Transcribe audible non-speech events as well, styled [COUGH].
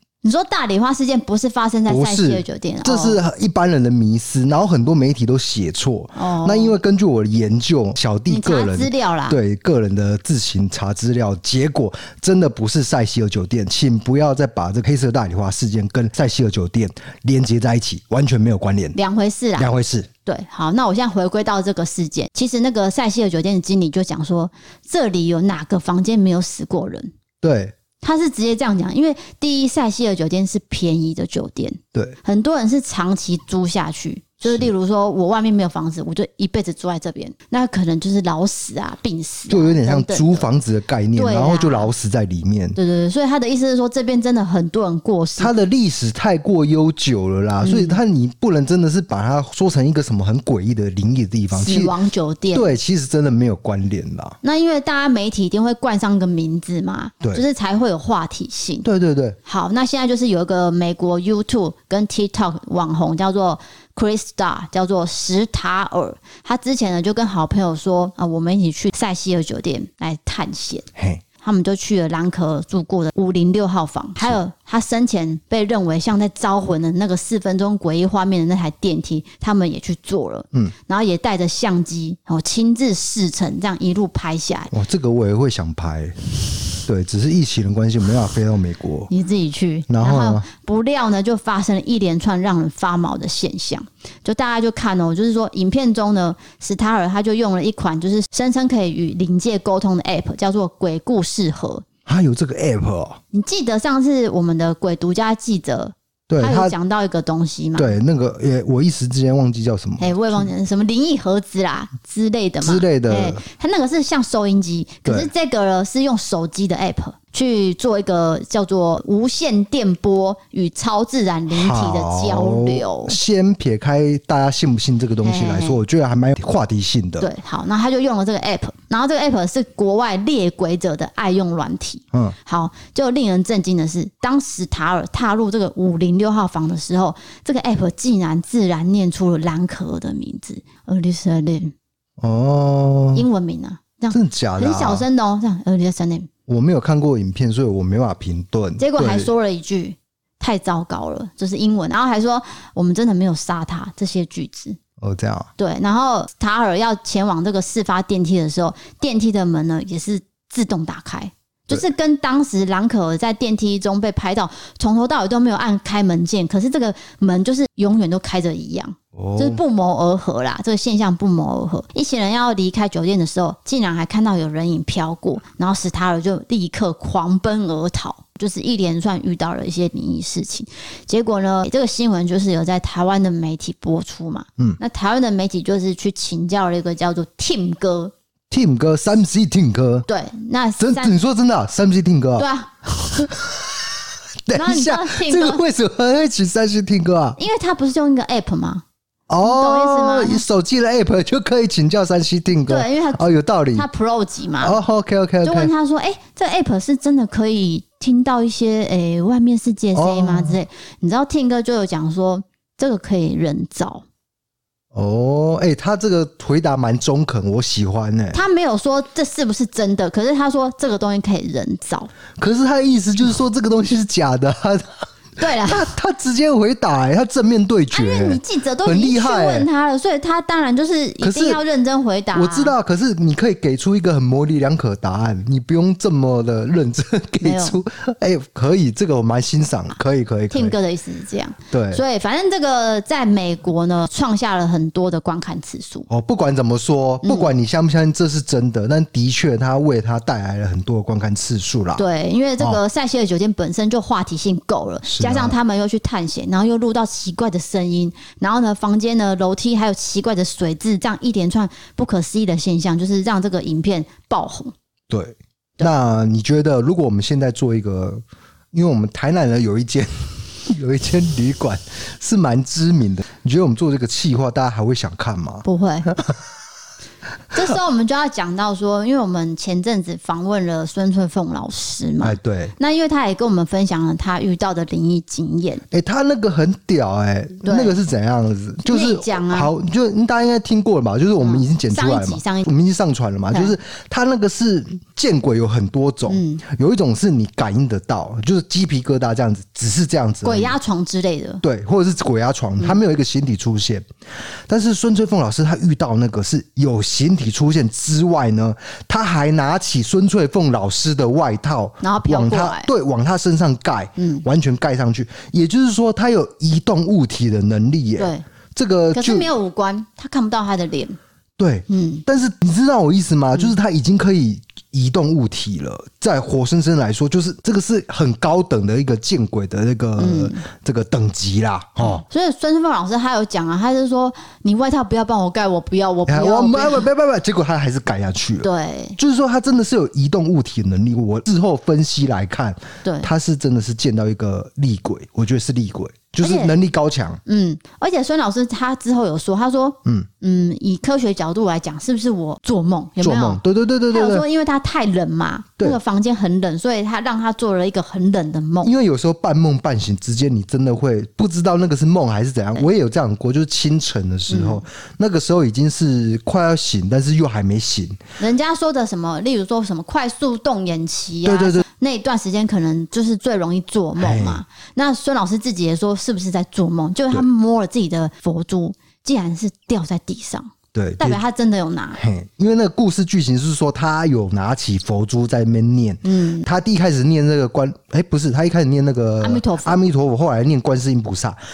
你说大理花事件不是发生在不塞西尔是酒店？这是哦一般人的迷思，然后很多媒体都写错。哦那因为根据我的研究，小弟你个查资人。料啦，对个人的自行查资料，结果真的不是塞西尔酒店，请不要再把这个黑色大理花事件跟塞西尔酒店连接在一起，完全没有关联，两回事啦。两回事。对，好，那我现在回归到这个事件，其实那个塞西尔酒店的经理就讲说，这里有哪个房间没有死过人？对他是直接这样讲，因为第一，塞西尔酒店是便宜的酒店，对很多人是长期租下去，就是例如说我外面没有房子，我就一辈子住在这边，那可能就是老死啊、病死、啊，就有点像等等的租。房子的概念，对然后啦就老死在里面。对对对，所以他的意思是说，这边真的很多人过世。它的历史太过悠久了啦，嗯所以它你不能真的是把它说成一个什么很诡异的灵异的地方。其死实亡酒店，对，其实真的没有关联啦。那因为大家媒体一定会冠上一个名字嘛，对就是才会有话题性。对对对，好，那现在就是有一个美国 YouTube 跟 TikTok 网红叫做 Chris Star，叫做史塔尔。他之前呢就跟好朋友说啊，我们一起去塞西尔酒店来探险。嘿，他们就去了兰可儿住过的五零六号房，还有他生前被认为像在招魂的那个四分钟诡异画面的那台电梯，他们也去坐了，嗯，然后也带着相机，然后亲自试乘，这样一路拍下来。哇，这个我也会想拍。对，只是疫情的关系，没办法飞到美国。你自己去，然后呢不料呢，就发生了一连串让人发毛的现象。就大家就看哦，就是说，影片中呢，史塔尔他就用了一款就是声称可以与灵界沟通的 App，叫做“鬼故事盒它有这个 app，、哦”。、你记得上次我们的鬼独家记者对他有它，讲到一个东西嘛？，对那个呃，我一时之间忘记叫什么哎、我也忘记了什么灵异盒子啦之类的嘛之类哎的。它那个是像收音机，可是对这个呢是用手机的 app 去做一个叫做无线电波与超自然灵体的交流好。先撇开大家信不信这个东西来嘿说，我觉得还蛮有话题性的。对，好，那他就用了这个 app，然后这个 app 是国外猎鬼者的爱用软体。嗯，好，就令人震惊的是，当时塔尔踏入这个五零六号房的时候，这个 app 竟然自然念出了兰可儿的名字 a l i s a Lim，哦，英文名啊，这样真的假的、很啊？小声的哦，这样 a l i s a Lim，我没有看过影片，所以我没办法评论。结果还对，说了一句太糟糕了，这是英文，然后还说我们真的没有杀他这些句子。哦，这样啊，对，然后塔尔要前往这个事发电梯的时候，电梯的门呢也是自动打开，就对是跟当时兰可儿在电梯中被拍到，从头到尾都没有按开门键，可是这个门就是永远都开着一样，哦就是不谋而合啦。这个现象不谋而合。一行人要离开酒店的时候，竟然还看到有人影飘过，然后史塔尔就立刻狂奔而逃。就是一连串遇到了一些灵异事情，结果呢，这个新闻就是有在台湾的媒体播出嘛，嗯那台湾的媒体就是去请教了一个叫做 Tim 哥， Tim 哥，三 C Tim 哥，对，那真三你说真的啊，三 C Tim 哥对啊，啊，然后等你一知道下， Tim 这个哥为什么会取三 C Tim 哥啊？因为他不是用一个 app 吗？哦意思，吗手机的 App 就可以请教三 C Tim 哥，对因为哦有道理他。Pro 级嘛，哦，OK OK 就问 OK，他说：“哎、这个 app 是真的可以听到一些诶、外面世界声音哦吗？”之类，你知道 Tim 哥就有讲说，这个可以人造，哦，哎，他这个回答蛮中肯，我喜欢欸呢。他没有说这是不是真的，可是他说这个东西可以人造，可是他的意思就是说这个东西是假的啊， [LAUGHS] 对啦，他他直接回答、欸，他正面对啊，因决、为你记者都很已经厉去害欸问他了，所以他当然就是一可是定要认真回答、我知，道，可是你可以给出一个很模棱两可的答案，你不用这么的认真 [LAUGHS] 给出。哎、可以，这个我蛮欣赏，可以，可以，可听以。哥的意思是这样。对，所以反正这个在美国呢，创下了很多的观看次数。哦，不管怎么说，不管你相不相信这是真的，但的确他为他带来了很多的观看次数啦。对，因为这个塞西尔酒店本身就话题性够了，哦是啊加上他们又去探险，然后又录到奇怪的声音，然后呢，房间呢楼梯还有奇怪的水渍，这样一连串不可思议的现象，就是让这个影片爆红。对，那你觉得如果我们现在做一个，因为我们台南人有一间 [LAUGHS] 有一间旅馆是蛮知名的，你觉得我们做这个企划，大家还会想看吗？[LAUGHS] 不会。这时候我们就要讲到说，因为我们前阵子访问了孙翠凤老师嘛哎，，对，那因为她也跟我们分享了她遇到的灵异经验，哎、他那个很屌哎、对那个是怎样子？就是内讲啊好，就大家应该听过了吧？就是我们已经剪出来了嘛，嗯上一集上一集我们已经上传了嘛。对嗯就是他那个是见鬼有很多种，有一种是你感应得到，就是鸡皮疙瘩这样子，只是这样子而已，鬼压床之类的。对，或者是鬼压嗯床，他没有一个形体出现。但是孙翠凤老师他遇到那个是有形体出现之外呢，他还拿起孙翠凤老师的外套，然后飘往过他来对往他身上盖，嗯，完全盖上去。也就是说，他有移动物体的能力耶。对，这个可呃就是没有五官，他看不到他的脸。对，嗯，但是你知道我意思吗？就是他已经可以移动物体了，在活生生来说，就是这个是很高等的一个见鬼的那个、嗯这个等级啦，哦。所以孙凤老师他有讲啊，他就说你外套不要帮我盖，我不要，我不哎，要。 [LAUGHS] 我我不没要没没没没，结果他还是改下去了。对就是说，他真的是有移动物体的能力。我事后分析来看，对，他是真的是见到一个厉鬼，我觉得是厉鬼，就是而且能力高强。嗯，而且孙老师他之后有说，他说，嗯嗯，以科学角度来讲，是不是我做梦？有做没梦有，？对对对对他对有对，说，因为他太冷嘛，对那个房间很冷，所以他让他做了一个很冷的梦。因为有时候半梦半醒之间，你真的会不知道那个是梦还是怎样。我也有这样过，就是清晨的时候，嗯那个时候已经是快要醒，但是又还没醒。人家说的什么，例如说什么快速动眼期啊，对对对那一段时间可能就是最容易做梦嘛。那孙老师自己也说，是不是在做梦？就是他摸了自己的佛珠，竟然是掉在地上，对，代表他真的有拿。嘿，因为那个故事剧情是说，他有拿起佛珠在那边念，嗯，他第一开始念那个观，哎、不是，他一开始念那个阿弥陀佛阿弥陀佛，后来念观世音菩萨，